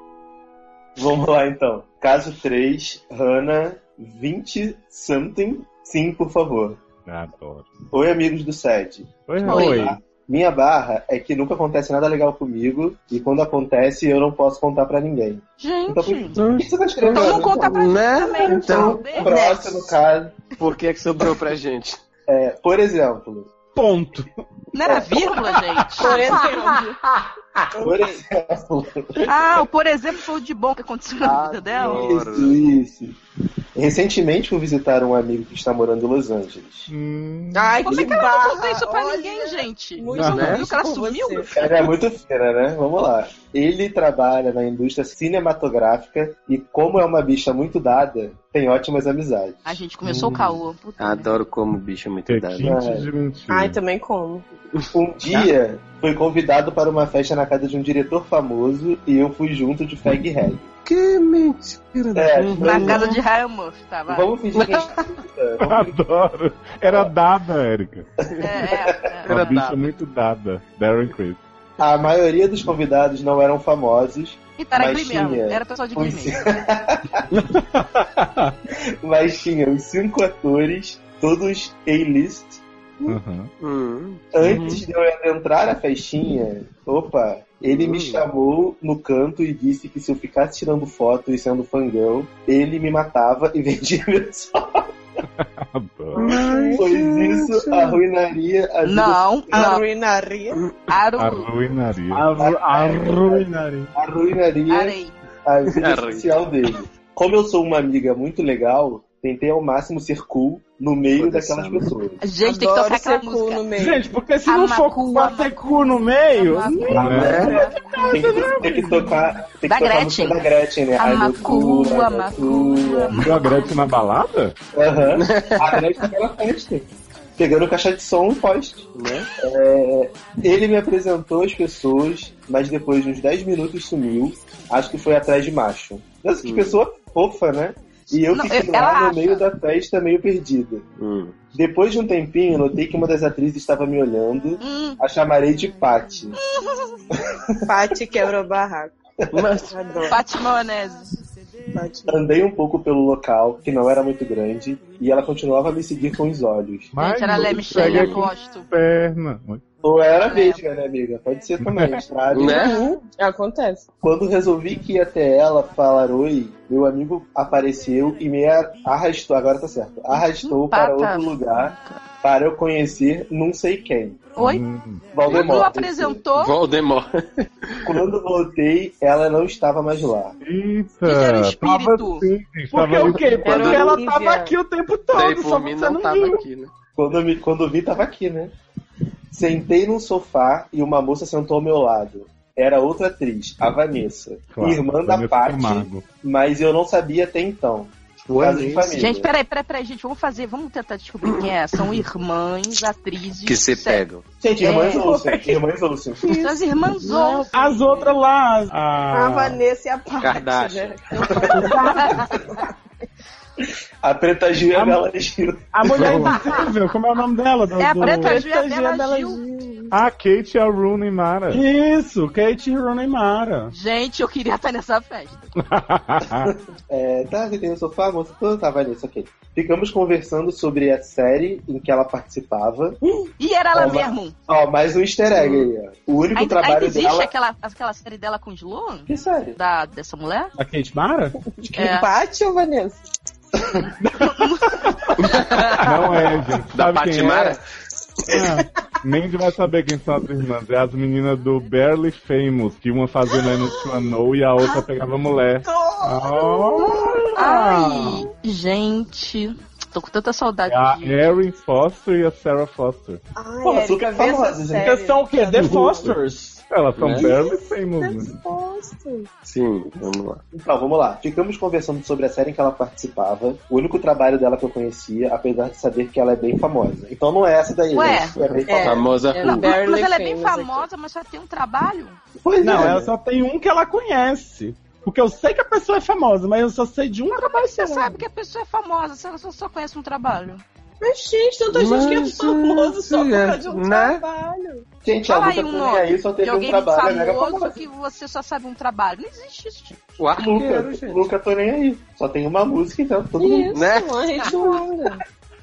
Vamos lá, então. Caso 3, Hannah, 20 something. Sim, por favor. Adoro. Oi, amigos do SED. Oi, Oi. Oi. Minha barra é que nunca acontece nada legal comigo e quando acontece eu não posso contar pra ninguém. Então, por Gente, por que você tá escrevendo? então não conta pra gente Né? também. Então, Próximo caso. por que é que sobrou pra gente? É, por exemplo, Ponto. Não era vírgula, gente? Por exemplo. Então, por exemplo, Ah, o por exemplo foi o de bom que aconteceu na vida dela. isso, isso. Recentemente fui visitar um amigo que está morando em Los Angeles. Ai, Como é que que ela não contou barra. isso pra Olha, ninguém, gente? Muito Não, né? bom O cara por sumiu? você. Cara, é muito fera, né? Vamos lá. Ele trabalha na indústria cinematográfica e, como é uma bicha muito dada, tem ótimas amizades. A gente começou o caô. Puta, né? Adoro como bicho é muito dado. Requinte de mentira. Ai, também como. Um dia fui convidado para uma festa na casa de um diretor famoso e eu fui junto de Fag Hag. Que mentira. Uhum. É, Na casa de Ryan Murphy, tá? vai. Vamos fingir que a gente Adoro. Era dada, Érica. É, é, é. Era bicha muito dada. Darren Criss. A maioria dos convidados não eram famosos, Então era Mas Glee mesmo. tinha- Era pessoal de Glee uns- mesmo. é. mas tinha uns cinco atores, todos A-list. Uhum. Hum. Antes de eu entrar na festinha, opa, ele me chamou no canto e disse que se eu ficasse tirando foto e sendo fangão, ele me matava e vendia meu sol. Adoro. Pois isso arruinaria a vida, Não, A não. ruinaria. Aru. Arruinaria. Arru- Arruinarei. arruinaria Arei. a vida social dele. Como eu sou uma amiga muito legal, tentei ao máximo ser cool no meio Foda-se, daquelas né? pessoas. Gente, tem que Adoro tocar aquela ser cool música. no meio. Gente, porque se não for Amacu, bater cu no meio. Né? Tem que, tem que tocar, tem que Da tocar a Gretchen. música da Gretchen, né? Ai, meu cu, Amacu, ai, meu amacu, cu, ai, amacu. Viu a Gretchen na balada? Aham. A grande daquela festa. Pegando caixa de som e poste. Né? É, ele me apresentou as pessoas, mas depois de uns 10 minutos sumiu. Acho que foi atrás de macho. Nossa, que pessoa fofa, né? E eu Não, fiquei eu- lá ela no acha. meio da festa, meio perdida. Hum. Depois de um tempinho, notei que uma das atrizes estava me olhando. Hum, A chamarei de Patty. Pati quebra o barraco. Mas, Adoro. Pati Maionese. Pati. Andei um pouco pelo local, que não era muito grande, e ela continuava a me seguir com os olhos. Gente, era Lé Michele, pega eu com gosto. perna. Ou É. era vesga, né, amiga? Pode ser também, estrada. né? Uhum, Acontece. Quando resolvi que ia até ela falar oi, meu amigo apareceu e me ar- arrastou, agora tá certo, arrastou para Empata. outro lugar para eu conhecer não sei quem. Oi? Hum. Quando Valdemar. apresentou, Voldemort. Quando voltei, ela não estava mais lá. Eita, Fizeram tava espírito. sim, Porque tava o quê? Era Porque ela Olivia. tava aqui o tempo todo, Daí por só mim você não não tava viu. aqui, né? Quando eu, me, quando eu vi, tava aqui, né? Sentei num sofá e uma moça sentou ao meu lado. Era outra atriz, a Vanessa, Claro, irmã da Vanessa Paty, Camargo. mas eu não sabia até então. Caso de família. Gente, peraí, peraí, peraí, gente, vamos fazer, vamos tentar descobrir quem é. São irmãs, atrizes. Que se é. sério. pegam. Gente, irmãs É. ouçam, irmãs ouçam. São as irmãs ou. As outras lá. as- A Ah, Vanessa e a Pati. Kardashian. Né? A preta Gil e a Bela Gil. a mulher invisível, como é o nome dela? Do- É a do- Preta Gil e a Bela Gil. Ah, Kate e a Rooney Mara. Isso, Kate Rooney Mara. Gente, eu queria estar nessa festa. É, tá, você tem no sofá, moça? Tô, Tá, Vanessa, ok. Ficamos conversando sobre a série em que ela participava. E era ela Ó, vai- mesmo. Ó, mais um easter egg aí, ó. O Ainda, único ainda trabalho existe dela. aquela, aquela série dela com o Sloan? Que série? Da, dessa mulher? A Kate Mara? É. Pati ou Vanessa? Não é, gente. Da Sabe quem é? Patimara? É. Mandy vai saber quem são as irmãs. É as meninas do Barely Famous, que uma fazia no Nanou e a outra Ah. pegava mulher. Ah. Ai, gente. Tô com tanta saudade É Ah, a de. Erin Foster e a Sarah Foster. Ai, Pô, Erika, super vê essa famosa, gente. um Eles série. são É o quê? The Fosters. Elas são Né? Barely Famous. Né? Sim, vamos lá. Então, vamos lá. Ficamos conversando sobre a série em que ela participava. O único trabalho dela que eu conhecia, apesar de saber que ela é bem famosa. Então não é essa daí, Ué. né? É bem É. famosa. Famosa É. Who. Barely Mas ela é bem famous aqui. famosa, mas só tem um trabalho? Pois Não, é, ela né? só tem um que ela conhece. Porque eu sei que a pessoa é famosa, mas eu só sei de um trabalho Você só. sabe que a pessoa é famosa, se ela só, só conhece um trabalho. Mas, gente, tanta gente que é Mas, famoso só por causa de um né? trabalho. Gente, a Fala luta aí um nome também aí só de teve um alguém trabalho, é mega famoso famosa. que você só sabe um trabalho. Não existe isso, gente. O arqueiro, Luca, gente. Luca, tô nem aí. Só tem uma música, então todo mundo Isso, Né? uma rede longa.